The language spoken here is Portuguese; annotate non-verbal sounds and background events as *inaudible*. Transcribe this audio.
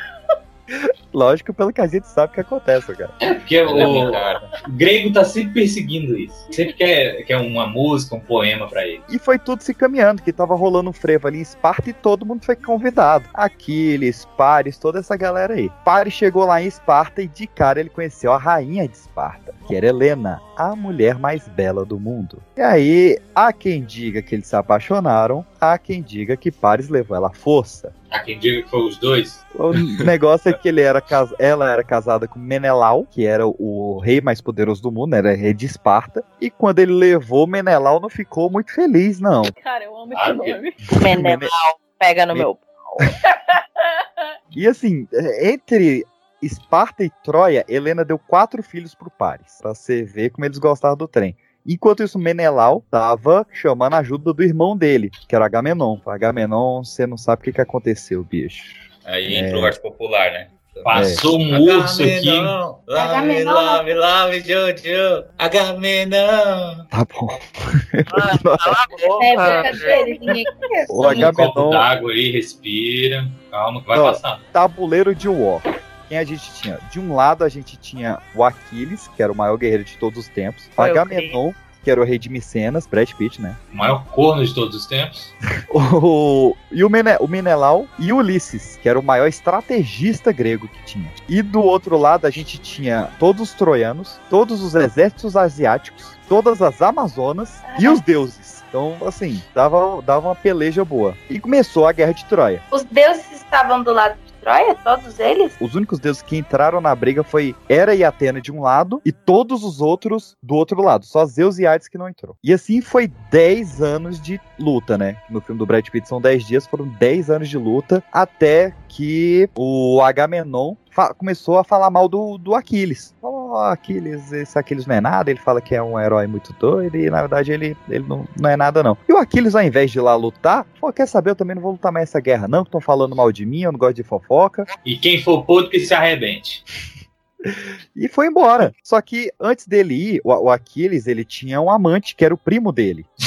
Lógico, pelo que a gente sabe que acontece, cara. É porque É, o cara. grego tá sempre perseguindo isso. Sempre quer, quer uma música, um poema pra ele. E foi tudo se caminhando, que tava rolando um frevo ali em Esparta e todo mundo foi convidado. Aquiles, Paris, toda essa galera aí. Paris chegou lá em Esparta e de cara ele conheceu a rainha de Esparta, que era Helena, a mulher mais bela do mundo. E aí, há quem diga que eles se apaixonaram, há quem diga que Paris levou ela à força. Há quem diga que foi os dois. O negócio é que ele era cas- ela era casada com Menelau, que era o rei mais poderoso do mundo, era rei de Esparta. E quando ele levou, Menelau não ficou muito feliz, não. Cara, eu amo Ah, esse nome. Menelau, pega no meu. *laughs* E assim, entre Esparta e Troia, Helena deu quatro filhos pro Paris. Pra você ver como eles gostavam do trem. Enquanto isso, Menelau tava chamando a ajuda do irmão dele, que era Agamenon. Agamenon, você não sabe o que, que aconteceu, bicho. Aí É. entrou o arte popular, né? Passou um urso aqui. Agamenon, Lave, lave, lave, Jojo. Agamenon. Tá bom. É brincadeira, *laughs* ninguém conhece. O Toma um copo Agamenon, d'água aí, respira. Calma que vai Ó, passar. tabuleiro de War. Quem a gente tinha? De um lado a gente tinha o Aquiles, que era o maior guerreiro de todos os tempos. O Foi o Agamenon, que era o rei de Micenas, Brad Pitt, né? O maior corno de todos os tempos. *laughs* O, e o, Mene, o Menelau e Ulisses, que era o maior estrategista grego que tinha. E do outro lado a gente tinha todos os troianos, todos os exércitos asiáticos, todas as Amazonas e os deuses. Então, assim, dava, dava uma peleja boa. E começou a guerra de Troia. Os deuses estavam do lado de Troia, todos eles? Os únicos deuses que entraram na briga foi Hera e Atena de um lado e todos os outros do outro lado. Só Zeus e Hades que não entrou. E assim foi 10 anos de luta, né? No filme do Brad Pitt são 10 dias, foram 10 anos de luta até que o Agamenon começou a falar mal do, do Aquiles. "Ó, Aquiles, esse Aquiles não é nada, ele fala que é um herói muito doido e na verdade ele, ele não, não é nada não. E o Aquiles ao invés de ir lá lutar, falou, quer saber, eu também não vou lutar mais essa guerra não, que estão falando mal de mim, eu não gosto de fofoca. E quem for podre que se arrebente. E foi embora. Só que antes dele ir, o, o Aquiles, ele tinha um amante, que era o primo dele,